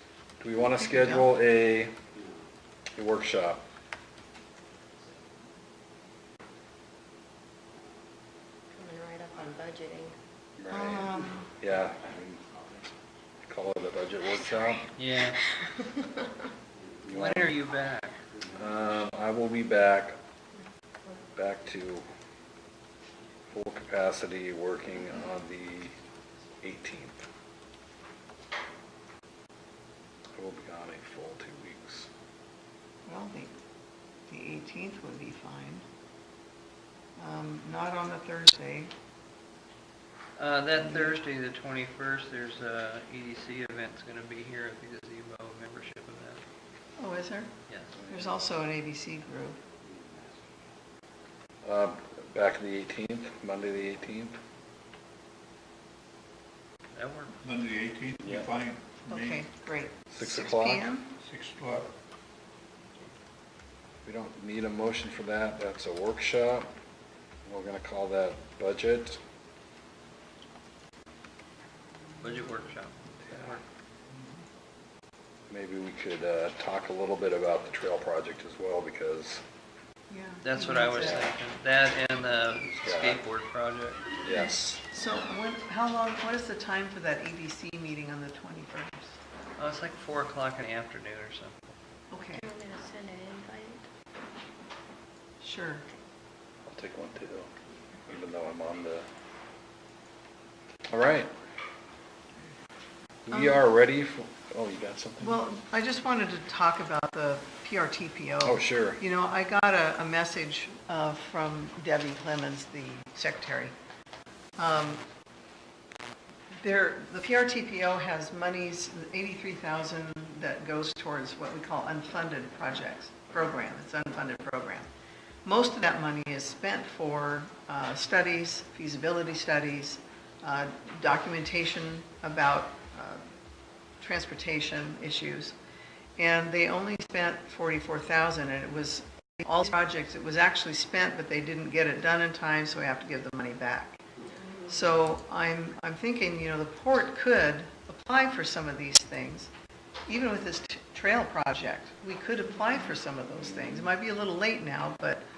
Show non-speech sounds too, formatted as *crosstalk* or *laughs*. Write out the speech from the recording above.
Do we want to Thank you, Bill. schedule a a workshop? Coming right up on budgeting. Um, Yeah. I mean, Call it a budget workshop. Yeah. *laughs* You When want- are you back? Um, I will be back, back to full capacity, working on the 18th. I will be gone a full two weeks. Well, the, the eighteenth would be fine. Um, not on the Thursday. Uh, that Thursday, the twenty-first, there's a EDC event's gonna be here at the gazebo membership event. Oh, is there? Yes. There's also an ABC group. Uh, Back to the 18th, Monday the 18th. That works. Monday, the 18th, we Yeah. find, for me, Okay, great. Six o'clock? PM? six o'clock. We don't need a motion for that, that's a workshop. We're gonna call that budget. Budget workshop. That works. Maybe we could uh, talk a little bit about the trail project as well, because, Yeah. That's what I was That's it. thinking. That and the Yeah. skateboard project. yes, So when, how long, what is the time for that ABC meeting on the 21st? Oh, it's like four o'clock in the afternoon or something. Okay, Do you want me to send an invite? sure. I'll take one too, even though I'm on the. All right. We Um, are ready for, oh, you got something? Well, I just wanted to talk about the PRTPO. Oh, sure. You know, I got a, a message uh, from Debbie Clemens, the secretary. Um, There, the PRTPO has monies, 83,000 that goes towards what we call unfunded projects, program, it's unfunded program. Most of that money is spent for uh, studies, feasibility studies, uh, documentation about uh, transportation issues, and they only spent forty-four thousand, and it was, all these projects, it was actually spent, but they didn't get it done in time, so we have to give the money back. So I'm, I'm thinking, you know, the port could apply for some of these things, even with this t- trail project, we could apply for some of those things. It might be a little late now, but